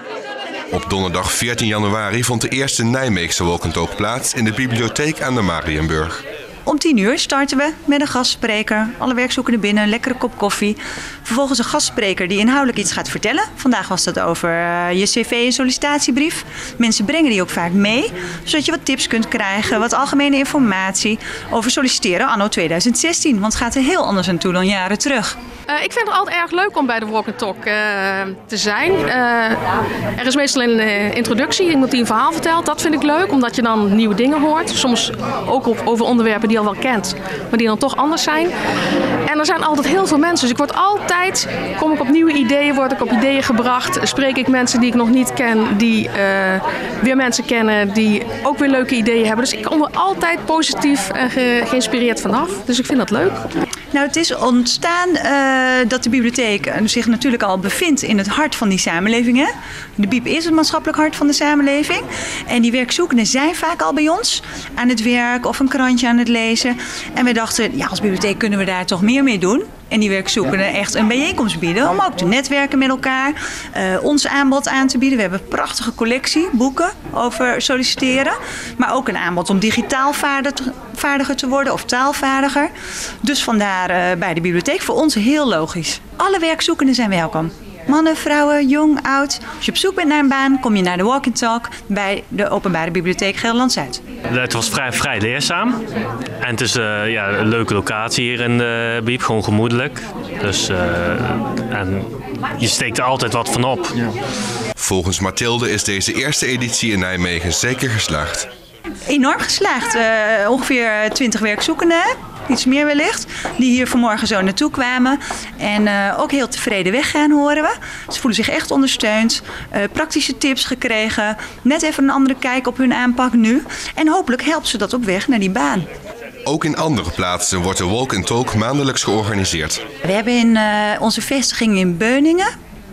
Op donderdag 14 januari vond de eerste Nijmeegse Walk and Talk plaats in de bibliotheek aan de Marienburg. Om 10 uur starten we met een gastspreker. Alle werkzoekenden binnen, een lekkere kop koffie. Vervolgens een gastspreker die inhoudelijk iets gaat vertellen. Vandaag was dat over uh, je cv en sollicitatiebrief. Mensen brengen die ook vaak mee, zodat je wat tips kunt krijgen, wat algemene informatie over solliciteren anno 2016. Want het gaat er heel anders aan toe dan jaren terug. Uh, ik vind het altijd erg leuk om bij de Walk and Talk uh, te zijn. Er is meestal een introductie, iemand die een verhaal vertelt. Dat vind ik leuk, omdat je dan nieuwe dingen hoort. Soms ook over onderwerpen die je al wel kent, maar die dan toch anders zijn. En er zijn altijd heel veel mensen, dus ik word altijd, kom ik op nieuwe ideeën, word ik op ideeën gebracht. Spreek ik mensen die ik nog niet ken, die weer mensen kennen, die ook weer leuke ideeën hebben. Dus ik kom er altijd positief en ge geïnspireerd vanaf. Dus ik vind dat leuk. Nou, het is ontstaan uh, dat de bibliotheek zich natuurlijk al bevindt in het hart van die samenleving. De Biep is het maatschappelijk hart van de samenleving. En die werkzoekenden zijn vaak al bij ons aan het werk of een krantje aan het lezen. En we dachten, ja, als bibliotheek kunnen we daar toch meer mee doen en die werkzoekenden echt een bijeenkomst bieden. Om ook te netwerken met elkaar, uh, ons aanbod aan te bieden. We hebben een prachtige collectie boeken over solliciteren. Maar ook een aanbod om digitaal vaardiger te worden of taalvaardiger. Dus vandaar uh, bij de bibliotheek voor ons heel logisch. Alle werkzoekenden zijn welkom. Mannen, vrouwen, jong, oud. Als je op zoek bent naar een baan, kom je naar de Walk and Talk bij de Openbare Bibliotheek Gelderland-Zuid. Het was vrij, vrij leerzaam. En het is uh, ja, een leuke locatie hier in de Biep, gewoon gemoedelijk. Dus, uh, en je steekt er altijd wat van op. Ja. Volgens Mathilde is deze eerste editie in Nijmegen zeker geslaagd. Enorm geslaagd. Uh, ongeveer 20 werkzoekenden iets meer wellicht, die hier vanmorgen zo naartoe kwamen. En uh, ook heel tevreden weggaan, horen we. Ze voelen zich echt ondersteund, uh, praktische tips gekregen, net even een andere kijk op hun aanpak nu. En hopelijk helpt ze dat op weg naar die baan. Ook in andere plaatsen wordt de Walk and Talk maandelijks georganiseerd. We hebben in uh, onze vestiging in Beuningen